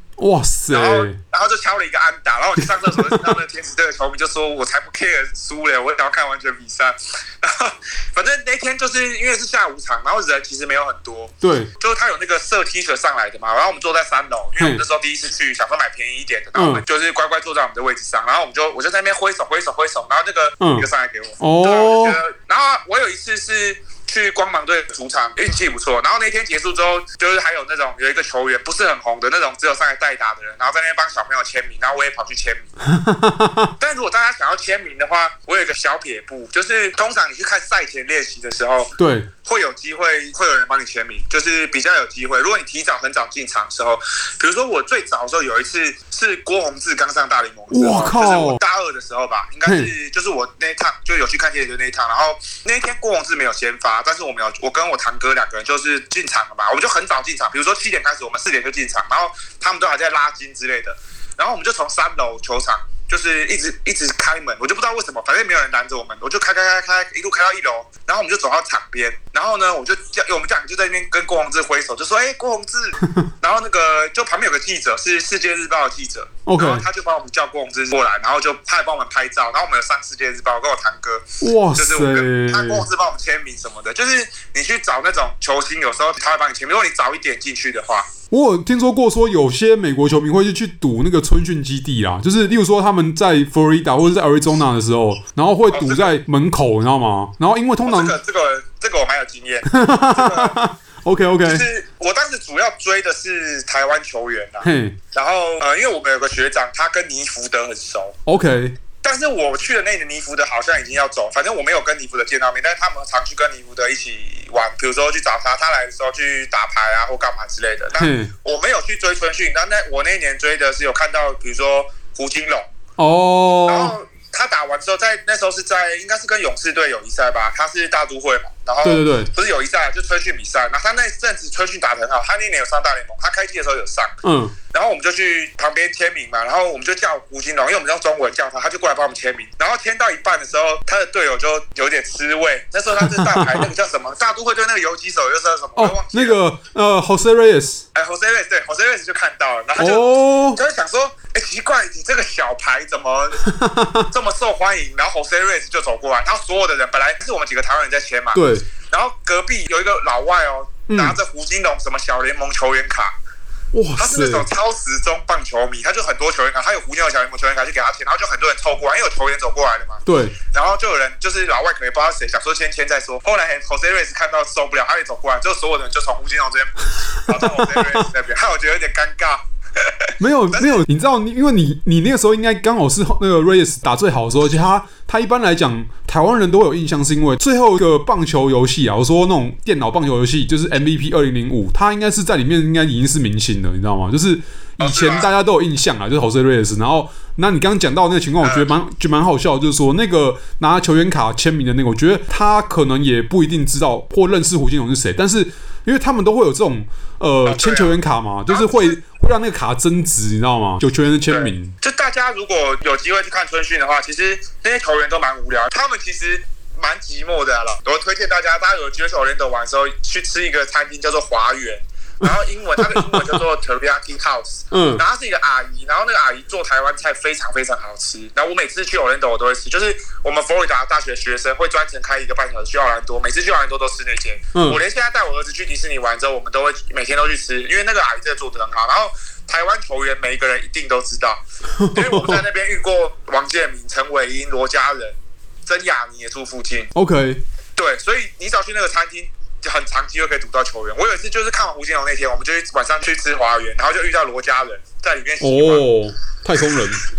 哇塞！然后，然后就敲了一个安打，然后我去上厕所，就听到那个天使队的球迷就说：“我才不 care 输嘞，我想要看完全比赛。”然后，反正那天就是因为是下午场，然后人其实没有很多。对，就是他有那个设 T 恤上来的嘛，然后我们坐在三楼，因为我们那时候第一次去，想说买便宜一点的，然后我们就是乖乖坐在我们的位置上，然后我们就我就在那边挥手挥手挥手，然后那个一个上来给我。哦。然后我有一次是。去光芒队主场，运气不错。然后那天结束之后，就是还有那种有一个球员不是很红的那种，只有上来代打的人，然后在那边帮小朋友签名，然后我也跑去签名。但如果大家想要签名的话，我有一个小撇步，就是通常你去看赛前练习的时候，对，会有机会会有人帮你签名，就是比较有机会。如果你提早很早进场的时候，比如说我最早的时候有一次是郭泓志刚上大联盟的时候，我靠，就是我大二的时候吧，应该是就是我那一趟就有去看电影的那一趟，然后那一天郭泓志没有先发。但是我没有，我跟我堂哥两个人就是进场了嘛，我们就很早进场，比如说七点开始，我们四点就进场，然后他们都还在拉筋之类的，然后我们就从三楼球场。就是一直一直开门，我就不知道为什么，反正没有人拦着我们，我就开开开开，一路开到一楼，然后我们就走到场边，然后呢，我就叫，我们这样就在那边跟郭宏志挥手，就说：“哎、郭宏志。”然后那个就旁边有个记者，是《世界日报》的记者，OK，然后他就帮我们叫郭宏志过来，然后就他还帮我们拍照，然后我们有上《世界日报》，跟我堂哥，哇，就是我跟他郭泓志帮我们签名什么的，就是你去找那种球星，有时候他会帮你签名，如果你早一点进去的话。我有听说过，说有些美国球迷会去去赌那个春训基地啦，就是例如说他们在佛罗里达或者在 Arizona 的时候，然后会堵在门口，你知道吗？然后因为通常这个这个这个我蛮有经验。OK OK，就是我当时主要追的是台湾球员啦。嘿，然后呃，因为我们有个学长，他跟尼福德很熟。OK。但是我去的那年尼福德好像已经要走，反正我没有跟尼福德见到面，但是他们常去跟尼福德一起玩，比如说去找他，他来的时候去打牌啊或干嘛之类的。但我没有去追春训，但那我那年追的是有看到，比如说胡金龙哦，然后。他打完之后，在那时候是在应该是跟勇士队友谊赛吧，他是大都会嘛，然后对对对，不是友谊赛，就春训比赛。然后他那阵子春训打得很好，他那年有上大联盟，他开季的时候有上，嗯，然后我们就去旁边签名嘛，然后我们就叫胡金龙，因为我们用中文叫他，他就过来帮我们签名。然后签到一半的时候，他的队友就有点吃味。那时候他是大牌，那个叫什么？大都会队那个游击手又是什么？哦，那个呃，Jose Reyes，哎，Jose Reyes，对，Jose Reyes 就看到了，然后他就、哦、就会想说。哎，奇怪，你这个小牌怎么这么受欢迎？然后 Jose Reyes 就走过来，然后所有的人本来是我们几个台湾人在签嘛，对。然后隔壁有一个老外哦，拿着胡金龙什么小联盟球员卡，哇，他是那种超时钟棒球迷，他就很多球员卡，他有胡金龙小联盟球员卡，就给他签，然后就很多人凑过来，因为有球员走过来的嘛，对。然后就有人就是老外可能不知道谁，想说先签再说。后来 Jose Reyes 看到受不了，他也走过来，就所有人就从胡金龙这边跑到 Jose Reyes 那边，害我觉得有点尴尬。没有没有，你知道，因为你你那个时候应该刚好是那个 Reyes 打最好的时候，而且他他一般来讲，台湾人都会有印象，是因为最后一个棒球游戏啊，我说那种电脑棒球游戏，就是 MVP 二零零五，他应该是在里面应该已经是明星了，你知道吗？就是以前大家都有印象啊，就是 Jose Reyes。然后，那你刚刚讲到那个情况，我觉得蛮就蛮好笑，就是说那个拿球员卡签名的那个，我觉得他可能也不一定知道或认识胡金龙是谁，但是。因为他们都会有这种呃签球员卡嘛，就是会会让那个卡增值，你知道吗？有球员的签名。就大家如果有机会去看春训的话，其实那些球员都蛮无聊，他们其实蛮寂寞的了。我推荐大家，大家有机会去 Orlando 玩的时候，去吃一个餐厅叫做华园。然后英文它的英文叫做 Teriyaki House，嗯，然后它是一个阿姨，然后那个阿姨做台湾菜非常非常好吃。然后我每次去奥兰多我都会吃，就是我们佛罗里达大学学生会专程开一个半小时去奥兰多，每次去奥兰多都吃那间。嗯，我连现在带我儿子去迪士尼玩之后，我们都会每天都去吃，因为那个阿姨真的做得很好。然后台湾球员每一个人一定都知道，因为我们在那边遇过王建民、陈伟英、罗家人、曾雅妮也住附近。OK，对，所以你只要去那个餐厅。就很长机会可以堵到球员。我有一次就是看完胡金龙那天，我们就晚上去吃华园，然后就遇到罗家人在里面洗碗。哦，太空人。